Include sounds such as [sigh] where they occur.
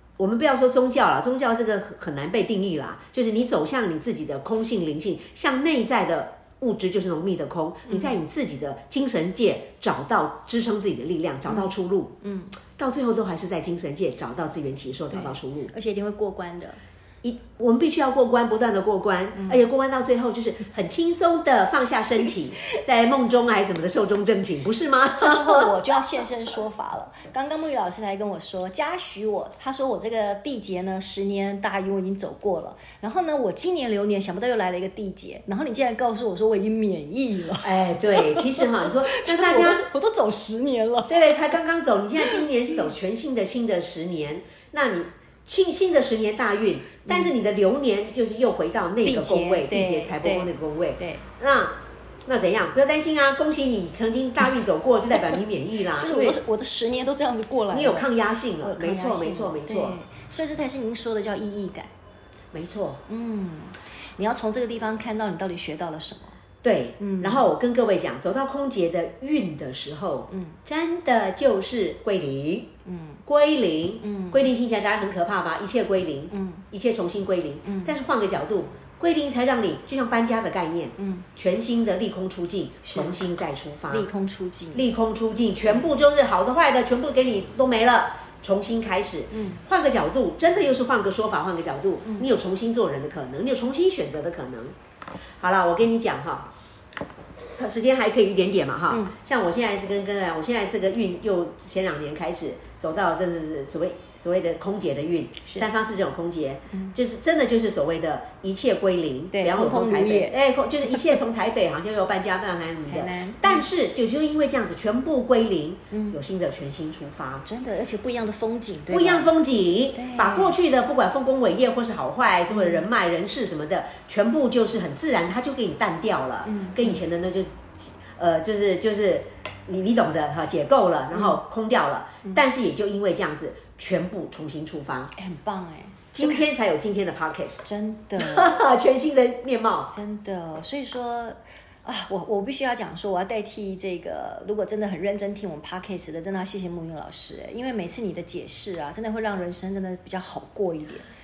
我们不要说宗教了，宗教这个很很难被定义啦。就是你走向你自己的空性、灵性，向内在的物质就是浓密的空，你在你自己的精神界找到支撑自己的力量，找到出路。嗯，到最后都还是在精神界找到自圆其说，找到出路。而且一定会过关的。一，我们必须要过关，不断的过关，嗯而且过关到最后就是很轻松的放下身 [laughs] 体，在梦中还是什么的寿终正寝，不是吗？这时候我就要现身说法了。刚刚木鱼老师才跟我说，嘉许我，他说我这个地劫呢，十年大运我已经走过了。然后呢，我今年流年想不到又来了一个地劫，然后你竟然告诉我说我已经免疫了，哎，对，其实哈，你 [laughs] 说那大我家都我都走十年了。对，他刚刚走，你现在今年是走全新的新的十年，那你新新的十年大运，但是你的流年就是又回到那个宫位，地劫对地劫财帛宫那个宫位，对，那那怎样？不要担心啊，恭喜你曾经大运走过，就代表你免疫啦， [laughs] 就是因我为的我的十年都这样子过来了，你有抗压性我有了，抗压没错，性没错，没错对，所以这才是您说的叫意义感。没错。嗯，你要从这个地方看到你到底学到了什么。对，然后我跟各位讲，走到空姐的运的时候，嗯，真的就是归零，嗯，归零，嗯，归零听起来大家很可怕吧？一切归零，嗯，一切重新归零，嗯，但是换个角度，归零才让你就像搬家的概念，嗯，全新的利空出尽，重新再出发，利空出尽，啊利空出尽，全部就是好的坏的，全部给你都没了。重新开始，嗯，换个角度，真的又是换个说法，换个角度，嗯你有重新做人的可能，你有重新选择的可能。好了，我跟你讲哈，时时间还可以一点点嘛哈。嗯像我现在是跟跟啊，我现在这个运又前两年开始走到真的是所谓所谓的空姐的运，三方四种空姐，就是真的就是所谓的一切归零，嗯对比方我空从空台如也北，哎，空就是一切从台北好像又搬家搬来什么的，台南但是就就因为这样子全部归零，有新的全新出发。真的，而且不一样的风景，嗯对吧不一样风景对，把过去的不管丰功伟业或是好坏，什么人脉、人事什么的，全部就是很自然，它就给你淡掉了。嗯跟以前的那就是，呃，就是就是你你懂的哈，解构了，然后空掉了。嗯但是也就因为这样子，全部重新出发，哎很棒哎，今天才有今天的 podcast，啊真 [laughs] 的全新的面貌。真的，所以说。啊，我我必须要讲说，我要代替这个，如果真的很认真听我们 podcast 的，真的要谢谢木云老师，哎因为每次你的解释啊，真的会让人生真的比较好过一点。